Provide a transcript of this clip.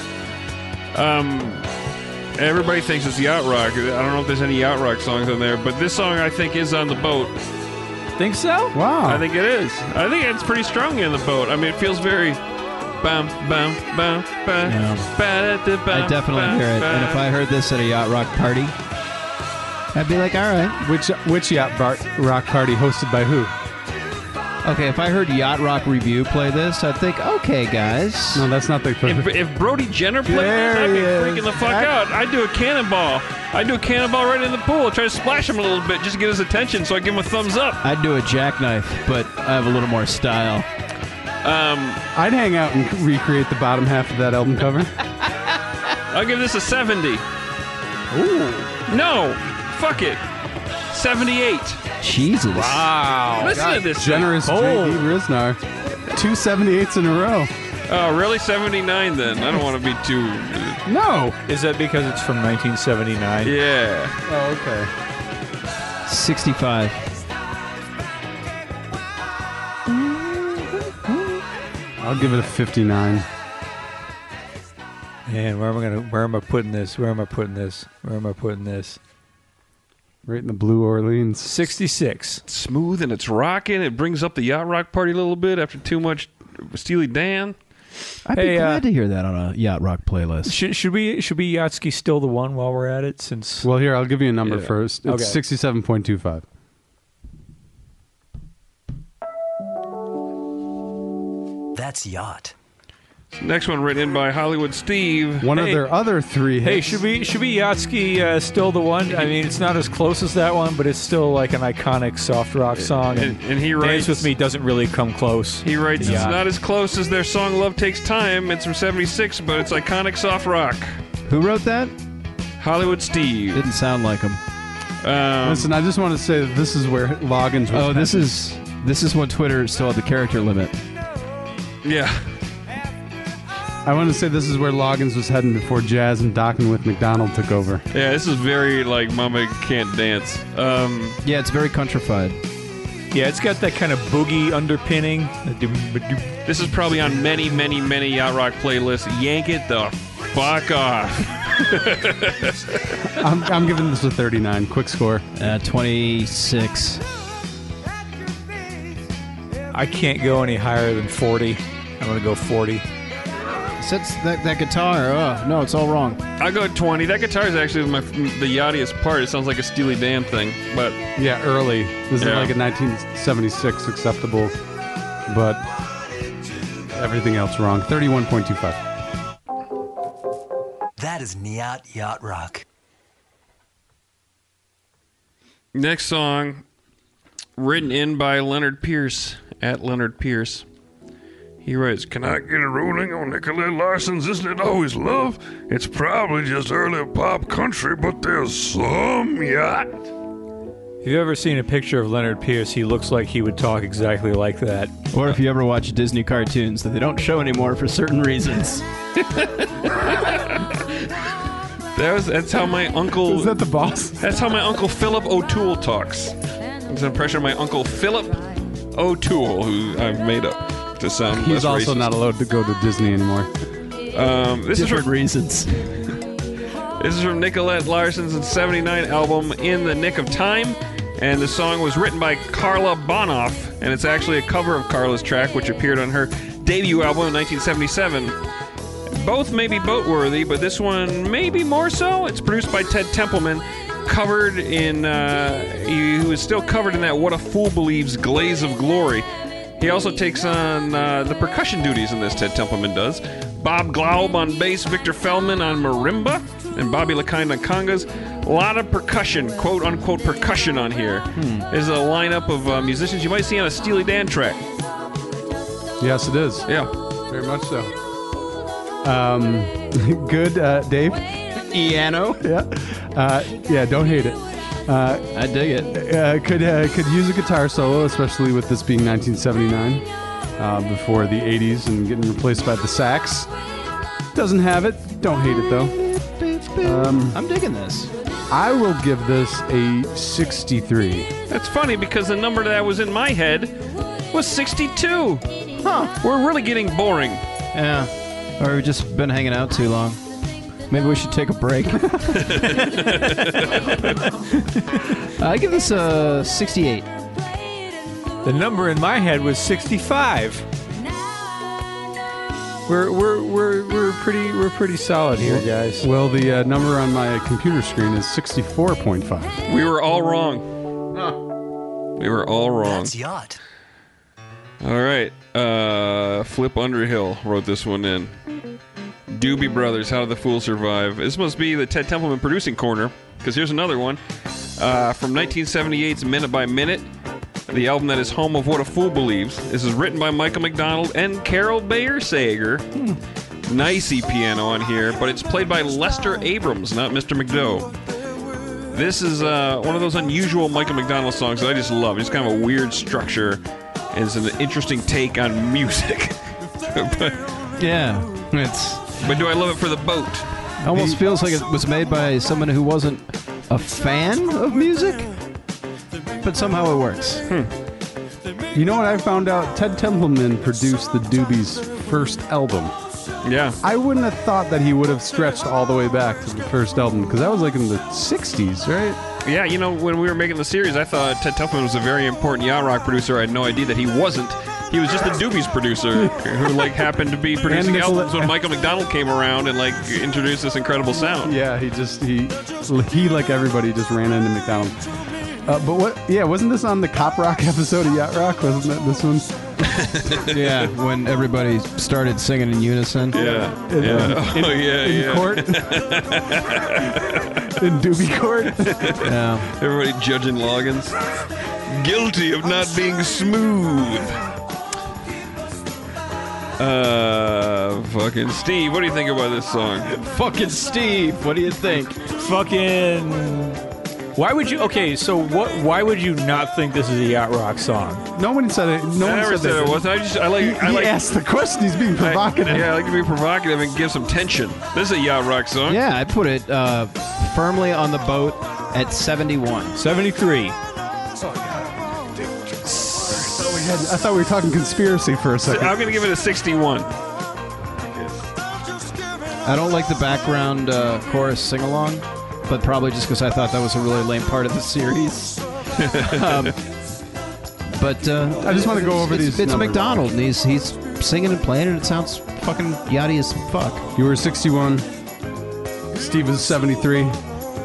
um, everybody thinks it's yacht rock. I don't know if there's any yacht rock songs on there, but this song I think is on the boat. Think so? Wow. I think it is. I think it's pretty strong in the boat. I mean, it feels very. Bum, bum, bum, bum, Yeah. I definitely hear it. And if I heard this at a yacht rock party, I'd be like, all right. which which yacht bar- rock party hosted by who? Okay, if I heard Yacht Rock Review play this, I'd think, okay, guys. No, that's not the. If, if Brody Jenner played this, There I'd be he is. freaking the fuck That- out. I'd do a cannonball. I'd do a cannonball right in the pool. Try to splash him a little bit just to get his attention so I give him a thumbs up. I'd do a jackknife, but I have a little more style. Um, I'd hang out and recreate the bottom half of that album cover. I'll give this a 70. Ooh. No. Fuck it. 78. Jesus. Oh, Wow. Listen to this. thing. Generous J.D. Riznar. Two 78s in a row. Oh, really? 79 then. I don't want to be too. No. Is that because it's from 1979? Yeah. Oh, okay. 65. I'll give it a 59. Man, where am I gonna? Where am I putting this? Where am I putting this? Where am I putting this? Right in the Blue Orleans. 66. It's smooth and it's rocking. It brings up the yacht rock party a little bit after too much Steely Dan. I'd Hey, be uh, glad to hear that on a yacht rock playlist. Should, should we? Should be Yatsky still the one while we're at it? Since Well, here, I'll give you a number Yeah. first. It's Okay. 67.25. That's yacht. Next one written in by Hollywood Steve. One Hey. of their other three hey, hits. should we? Should be Yatsky uh, still the one? I mean, it's not as close as that one, but it's still like an iconic soft rock song. And, and he writes Dance with Me doesn't really come close. He writes, Yeah. it's not as close as their song Love Takes Time. It's from 76, but it's iconic soft rock. Who wrote that? Hollywood Steve. Didn't sound like him. Um, Listen, I just want to say that this is where Loggins was. Oh, this is this is when Twitter still had the character limit. yeah. I want to say this is where Loggins was heading before Jazz and Docking with McDonald took over. Yeah, this is very like Mama Can't Dance. Um, Yeah, it's very countrified. Yeah, it's got that kind of boogie underpinning. this is probably on many, many, many Yacht Rock playlists. Yank it the fuck off. I'm, I'm giving this a 39. Quick score. Uh, 26. I can't go any higher than 40. I'm gonna go 40. Since that, that guitar, oh, no, it's all wrong. I go 20. That guitar is actually my the yachtiest part. It sounds like a Steely Dan thing, but Yeah, early. This Yeah. is like a 1976 acceptable, but everything else wrong. 31.25. That is Nyat Yacht Rock. Next song, written in by Leonard Pierce at Leonard Pierce. He writes, "Can I get a ruling on Nicolette Larson's? Isn't it always love? It's probably just early pop country, but there's some yacht." If you've ever seen a picture of Leonard Pierce, he looks like he would talk exactly like that. Or if you ever watch Disney cartoons that they don't show anymore for certain reasons. That was that's how my uncle. Is that the boss? that's how my uncle Philip O'Toole talks. It's an impression of my uncle Philip O'Toole, who I've made up to sound. less He's also racist. not allowed to go to Disney anymore. Um, this is from Different reasons. This is from Nicolette Larson's 79 album, In the Nick of Time. And the song was written by Carla Bonoff. And it's actually a cover of Carla's track, which appeared on her debut album in 1977. Both may be boatworthy, but this one maybe more so. It's produced by Ted Templeman, covered in, uh, he, he was still covered in that What a Fool Believes glaze of glory. He also takes on uh, the percussion duties in this, Ted Templeman does. Bob Glaub on bass, Victor Feldman on marimba, and Bobby Lakind on congas. A lot of percussion, quote unquote percussion on here. There's a lineup of uh, musicians you might see on a Steely Dan track. Yes, it is. Yeah. Very much so. Um, good, uh, Dave. Iano? Yeah, uh, yeah. Don't hate it. Uh, I dig it. uh, could uh, could use a guitar solo, especially with this being 1979, uh, before the 80s and getting replaced by the sax. Doesn't have it. Don't hate it though. I'm digging this. I will give this a 63. That's funny because the number that was in my head was 62. Huh. We're really getting boring. Yeah. Or we've just been hanging out too long. Maybe we should take a break. I give this a 68. The number in my head was 65. We're we're we're we're pretty we're pretty solid here, guys. Well, the uh, number on my computer screen is 64.5. We were all wrong. We were all wrong. That's Yacht. All right. Uh, Flip Underhill wrote this one in. Doobie Brothers, How Did the Fool Survive? This must be the Ted Templeman producing corner because here's another one uh, from 1978's Minute by Minute, the album that is home of What a Fool Believes. This is written by Michael McDonald and Carol Bayer Sager. Nicey piano on here, but it's played by Lester Abrams, not Mr. McDo. This is uh, one of those unusual Michael McDonald songs that I just love. It's kind of a weird structure, and it's an interesting take on music. but, Yeah. It's but do I love it for the boat? almost feels like it was made by someone who wasn't a fan of music, but somehow it works. You know what I found out? Ted Templeman produced the Doobies' first album. Yeah. I wouldn't have thought that he would have stretched all the way back to the first album because that was like in the 60s, right? Yeah, you know, when we were making the series, I thought Ted Tuffman was a very important yacht rock producer. I had no idea that he wasn't. He was just the Doobies producer who, like, happened to be producing Nicola- albums when Michael McDonald came around and, like, introduced this incredible sound. Yeah, he just he he like everybody just ran into McDonald. Uh, but what? Yeah, wasn't this on the Cop Rock episode of Yacht Rock? Wasn't that this one? Yeah, when everybody started singing in unison. Yeah. Yeah. Oh, yeah, in yeah. court, in Doobie court. Yeah. Everybody judging Loggins. Guilty of not being smooth. Uh, fucking Steve, what do you think about this song? Fucking Steve, what do you think? Fucking. Why would you? Okay, so what? Why would you not think this is a yacht rock song? No one said it. No I one never said, said that. it wasn't. I just, I like, He, I he like asked the question. He's being provocative. I, yeah, I like to be provocative and give some tension. This is a yacht rock song. Yeah, I put it uh, firmly on the boat at 71. Seventy-three. Oh, we had- I thought we were talking conspiracy for a second. I'm gonna give it a 61. I don't like the background uh, chorus sing along, but probably just because I thought that was a really lame part of the series. um, but uh, I just wanna go over it's- these It's numbers. McDonald, and he's he's singing and playing, and it sounds fucking yachty as fuck. You were 61. Steve is 73.